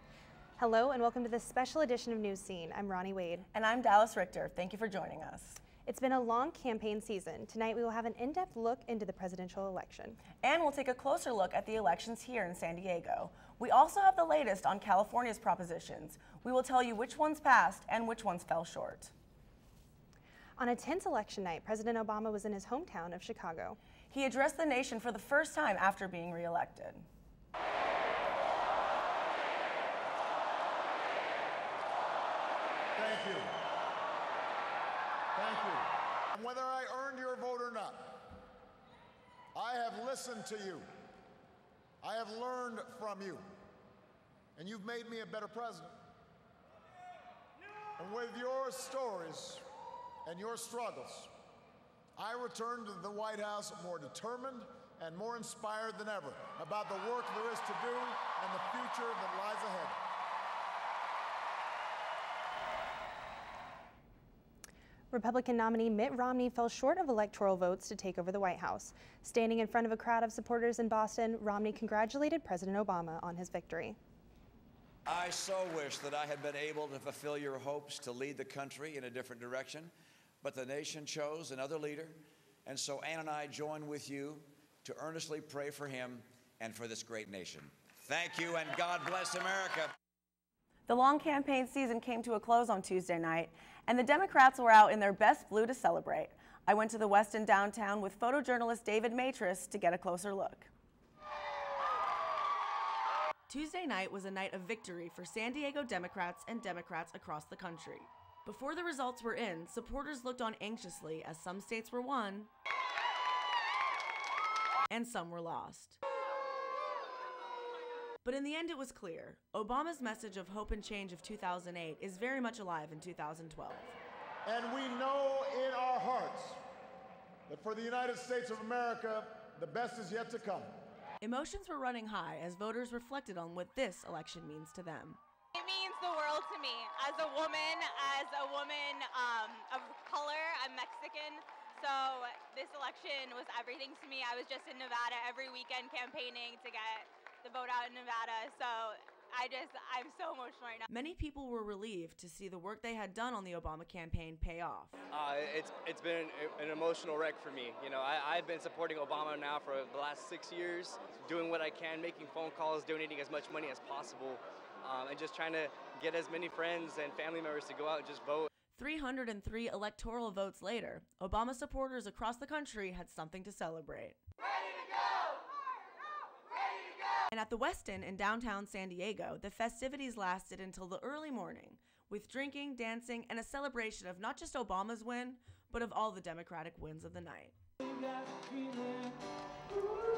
Hello and welcome to this special edition of Newscene. I'm Ronnie Wade. And I'm Dallas Richter. Thank you for joining us. It's been a long campaign season. Tonight we will have an in-depth look into the presidential election. And we'll take a closer look at the elections here in San Diego. We also have the latest on California's propositions. We will tell you which ones passed and which ones fell short. On a tense election night, President Obama was in his hometown of Chicago. He addressed the nation for the first time after being reelected. Thank you. Thank you. Whether I earned your vote or not, I have listened to you. I have learned from you. And you've made me a better president. And with your stories and your struggles, I return to the White House more determined and more inspired than ever about the work there is to do and the future that lies ahead. Republican nominee Mitt Romney fell short of electoral votes to take over the White House. Standing in front of a crowd of supporters in Boston, Romney congratulated President Obama on his victory. I so wish that I had been able to fulfill your hopes to lead the country in a different direction, but the nation chose another leader, and so Ann and I join with you to earnestly pray for him and for this great nation. Thank you, and God bless America. The long campaign season came to a close on Tuesday night, and the Democrats were out in their best blue to celebrate. I went to the Westin downtown with photojournalist David Matris to get a closer look. Tuesday night was a night of victory for San Diego Democrats and Democrats across the country. Before the results were in, supporters looked on anxiously as some states were won and some were lost. But in the end, it was clear Obama's message of hope and change of 2008 is very much alive in 2012. And we know in our hearts that for the United States of America, the best is yet to come. Emotions were running high as voters reflected on what this election means to them. It means the world to me. As a woman, as a woman um, of color, I'm Mexican. So this election was everything to me. I was just in Nevada every weekend campaigning to get the vote out in Nevada. So I just, I'm so emotional right now. Many people were relieved to see the work they had done on the Obama campaign pay off. Uh, it's, it's been an emotional wreck for me. You know, I, I've been supporting Obama now for the last six years, doing what I can, making phone calls, donating as much money as possible, um, and just trying to get as many friends and family members to go out and just vote. 303 electoral votes later, Obama supporters across the country had something to celebrate. And at the Westin in downtown San Diego, the festivities lasted until the early morning, with drinking, dancing, and a celebration of not just Obama's win, but of all the Democratic wins of the night.